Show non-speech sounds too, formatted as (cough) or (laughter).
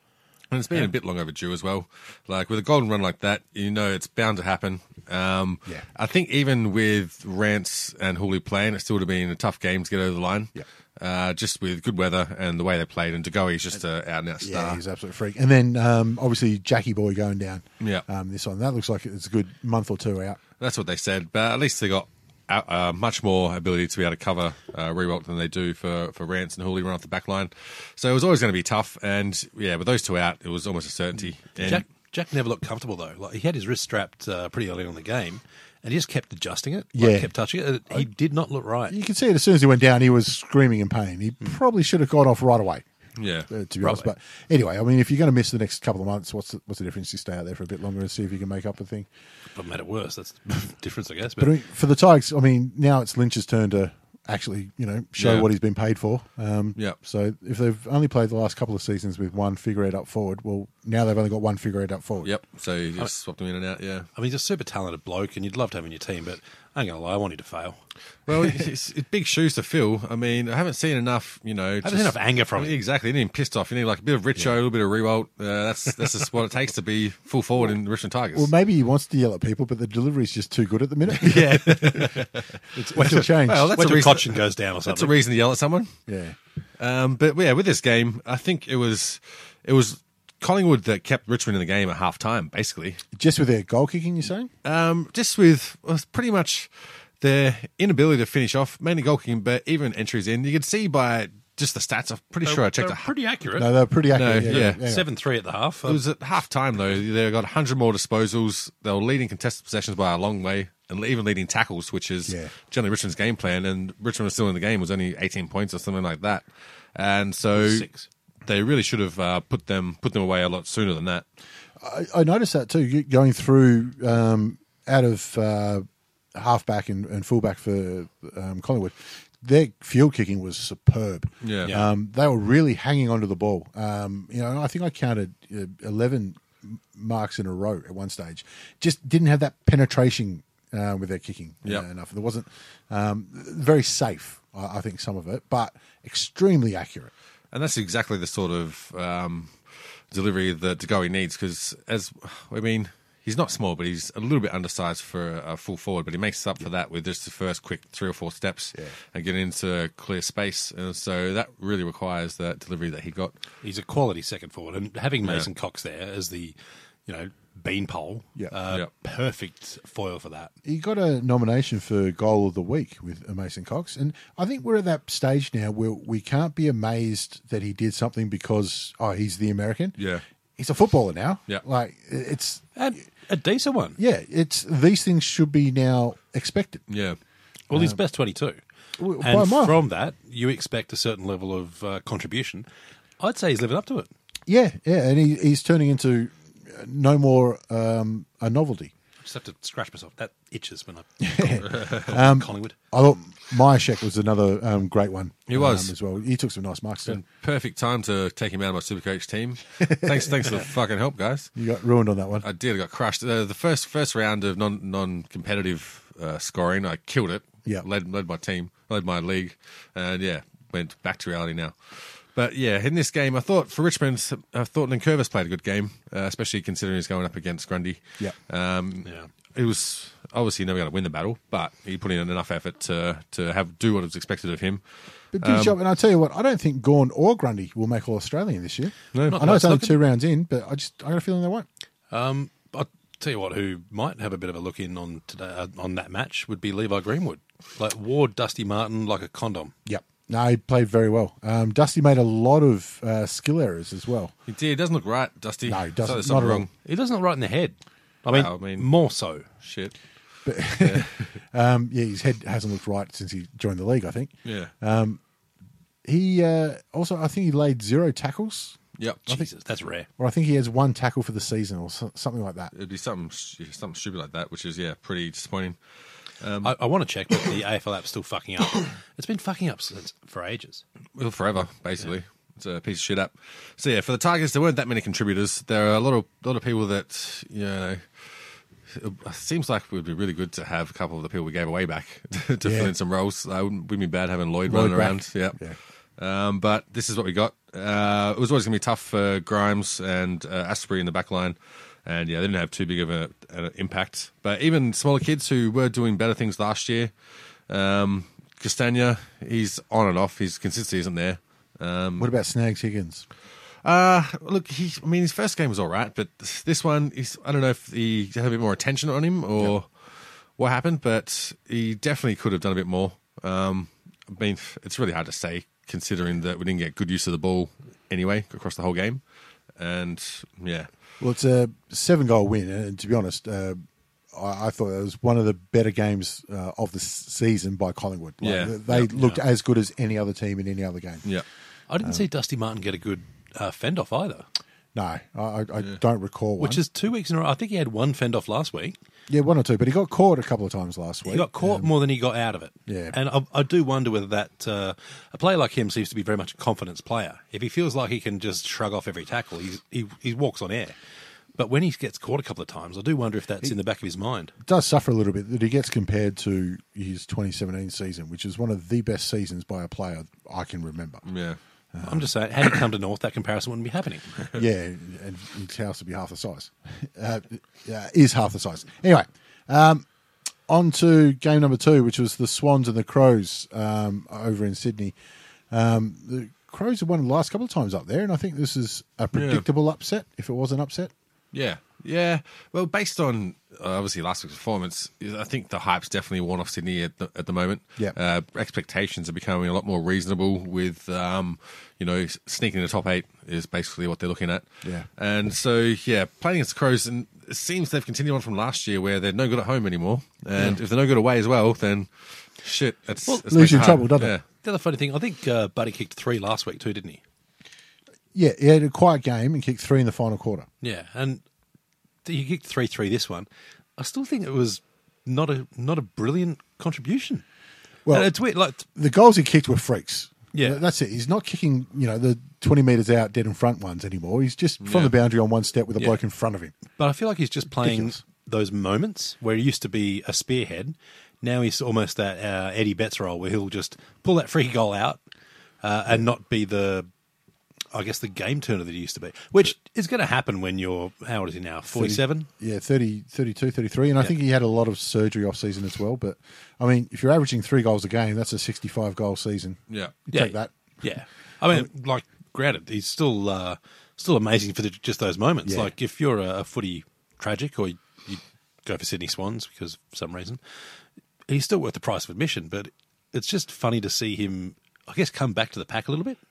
And it's been a bit long overdue as well. Like with a golden run like that, you know it's bound to happen. Um, Yeah. I think even with Rance and Hooley playing, it's still would have been a tough game to get over the line. Yeah. Uh, just with good weather and the way they played, and Degoe is just a out and out Yeah, star. he's an absolute freak. And then um, obviously Jackie Boy going down. Yeah. um, this one that looks like it's a good month or two out. That's what they said, but at least they got uh, uh, much more ability to be able to cover uh, Rewalt than they do for, for Rance and Hooley run off the back line. So it was always going to be tough, and yeah, with those two out, it was almost a certainty. And Jack Jack never looked comfortable though. Like he had his wrist strapped uh, pretty early on in the game, and he just kept adjusting it. like, Yeah. kept touching it. He did not look right. You can see it as soon as he went down, he was screaming in pain. He probably should have got off right away. Hmm. yeah, uh, to be honest. But anyway, I mean, if you're going to miss the next couple of months, what's the, what's the difference? You stay out there for a bit longer and see if you can make up a thing. But made it worse. That's (laughs) the difference, I guess. But I But mean, for the Tigers, I mean, now it's Lynch's turn to actually, you know, show Yeah. what he's been paid for. Um, Yeah. So if they've only played the last couple of seasons with one figure eight up forward, well, now they've only got one figure eight up forward. yep. So you Oh. just swapped them in and out. Yeah. I mean, he's a super talented bloke, and you'd love to have him in your team. But I ain't gonna lie, I want you to fail. Well, (laughs) it's, it's it's big shoes to fill. I mean, I haven't seen enough. You know, Haven't seen enough anger from him. Exactly, anything pissed off. You need like a bit of Richo, a little bit of Rewalt. Uh, that's that's just what it takes to be full forward in Richmond Tigers. Well, maybe he wants to yell at people, but the delivery's just too good at the minute. Yeah, it's it's a change. well, that's wait a till reason- Cochin goes down or that's a something. reason to yell at someone. yeah. Um, but yeah, with this game, I think it was it was Collingwood that kept Richmond in the game at half time, basically. Just with their goal kicking, you're saying? Um, just with well, it's pretty much their inability to finish off, mainly goal kicking, but even entries in. You could see by just the stats. I'm pretty sure I checked. They're a hu- pretty accurate. No, they're pretty accurate. No, yeah. yeah. Seven three at the half. It was at half time though. They got 100 more disposals. They were leading contested possessions by a long way, and even leading tackles, which is Yeah. generally Richmond's game plan. And Richmond was still in the game. It was only 18 points or something like that. And so Six. they really should have uh, put them put them away a lot sooner than that. I, I noticed that too. g- Going through um, out of uh, halfback and, and fullback for um, Collingwood, their field kicking was superb. Yeah. Yeah. Um, they were really hanging onto the ball. Um, you know, I think I counted uh, eleven m- marks in a row at one stage. Just didn't have that penetration uh, with their kicking uh, Yep. enough. There wasn't um, very safe. I, I think some of it, but extremely accurate. And that's exactly the sort of um, delivery that Degoe needs because, as I mean, he's not small, but he's a little bit undersized for a full forward. But he makes up for that with just the first quick three or four steps and getting into clear space. And so that really requires that delivery that he got. He's a quality second forward, and having Mason Cox there as the, you know, beanpole, Yeah. uh, Yeah. perfect foil for that. he got a nomination for goal of the week with Mason Cox, and I think we're at that stage now where we can't be amazed that he did something because oh he's the American. Yeah. he's a footballer now. Yeah. like it's And a decent one. yeah, it's these things should be now expected. Yeah. Well, he's best 22. W- by a And mile. from that, you expect a certain level of uh, contribution. I'd say he's living up to it. Yeah, yeah, and he, he's turning into uh, no more um, a novelty. I just have to scratch myself. That (laughs) itches when I call Um, Collingwood. I thought Myashek was another um, great one. He was. um, as well. He took some nice marks. Too. Perfect time to take him out of my Supercoach team. thanks, thanks for the fucking help, guys. You got ruined on that one. I did. I got crushed. Uh, the first first round of non non competitive uh, scoring, I killed it. Yeah. led led my team, led my league, and yeah, went back to reality now. But yeah, in this game, I thought for Richmond, I thought Nankervis played a good game, uh, especially considering he's going up against Grundy. Yeah. um, Yeah. it was obviously never going to win the battle, but he put in enough effort to to have do what was expected of him. But Um, good job. And I'll tell you what, I don't think Gorn or Grundy will make All Australian this year. No. I know it's only two rounds in, but I just I got a feeling they won't. Um, I'll tell you what, who might have a bit of a look in on today, uh, on that match would be Levi Greenwood. Like, wore Dusty Martin like a condom. Yep. No, he played very well. Um, Dusty made a lot of uh, skill errors as well. He did. He doesn't look right, Dusty. No, he So doesn't. there's Not something at all. wrong. He doesn't look right in the head. I mean, Wow, I mean- more so. Shit. Um, yeah, his head hasn't looked right since he joined the league. I think Yeah. he uh, also I think he laid zero tackles, yep. Jesus, that's rare. or I think he has one tackle for the season, or so, something like that. it'd be something sh- something stupid like that, which is yeah, pretty disappointing. Um, I, I want to check that the AFL app's still fucking up. (coughs) It's been fucking up since for ages. Well, forever basically. It's a piece of shit up. So yeah, for the Tigers, there weren't that many contributors. There are a lot of lot of people that you know it seems like it would be really good to have a couple of the people we gave away back (laughs) to fill in some roles. I wouldn't, wouldn't be bad having Lloyd, Lloyd running back. around. Yeah. Um, but this is what we got. Uh, it was always going to be tough for Grimes and uh, Asprey in the back line. And yeah, they didn't have too big of a, an impact. But even smaller kids who were doing better things last year, um, Castagna, he's on and off. His consistency isn't there. Um, What about Snags Higgins? uh, look, he, I mean, his first game was all right, but this one, is I don't know if he had a bit more attention on him or what happened, but he definitely could have done a bit more. Um, I mean, it's really hard to say considering that we didn't get good use of the ball anyway across the whole game. And yeah, Well, it's a seven goal win, and to be honest, uh, I, I thought it was one of the better games uh, of the s- season by Collingwood. Like, Yeah. they looked as good as any other team in any other game. yeah. I Um, didn't see Dusty Martin get a good uh, fend off either, No, I, I I don't recall one. which is two weeks in a row. I think he had one fend off last week. yeah, one or two, but he got caught a couple of times last week. Um, He got caught more than he got out of it. Yeah. And I, I do wonder whether that uh, a player like him seems to be very much a confidence player. If he feels like he can just shrug off every tackle, he's, he he walks on air. But when he gets caught a couple of times, I do wonder if that's in the back of his mind. does suffer a little bit that he gets compared to his 2017 season, which is one of the best seasons by a player I can remember. Yeah. I'm just saying, had he come to North, that comparison wouldn't be (laughs) happening. yeah, and his house would be half the size. Uh, uh, is half the size. Anyway, um, on to game number two, which was the Swans and the Crows um, over in Sydney. Um, the Crows have won the last couple of times up there, and I think this is a predictable upset, if it was an upset. Yeah, yeah. Well, based on uh, obviously last week's performance, I think the hype's definitely worn off Sydney at the, at the moment. Yeah. uh, expectations are becoming a lot more reasonable. With um, you know, s- sneaking in the top eight is basically what they're looking at. Yeah. and so yeah, playing against the Crows, and it seems they've continued on from last year where they're no good at home anymore, and if they're no good away as well, then shit, that's, that's lose making you it trouble, hard. doesn't it? yeah. The other funny thing, I think uh, Buddy kicked three last week too, didn't he? Yeah, he had a quiet game and kicked three in the final quarter. Yeah, and he kicked three three this one. I still think it was not a not a brilliant contribution. Well- Well, it's weird. Like The goals he kicked were freaks. Yeah. that's it. He's not kicking, you know, the 20 metres out dead in front ones anymore. He's just from the boundary on one step with a bloke in front of him. But I feel like he's just playing Ridiculous. those moments where he used to be a spearhead. Now he's almost that uh, Eddie Betts role where he'll just pull that free goal out uh, and not be the, I guess, the game turner that he used to be, which is going to happen when you're, how old is he now? 47? Yeah, 30, 32, 33. And I think he had a lot of surgery off season as well. But, I mean, if you're averaging three goals a game, that's a 65 goal season. Yeah. You Yeah. Take that. Yeah. I (laughs) mean, like, granted, he's still uh, still amazing for the, just those moments. Yeah. Like, if you're a, a footy tragic or you, you go for Sydney Swans because of some reason, he's still worth the price of admission. But it's just funny to see him, I guess, come back to the pack a little bit.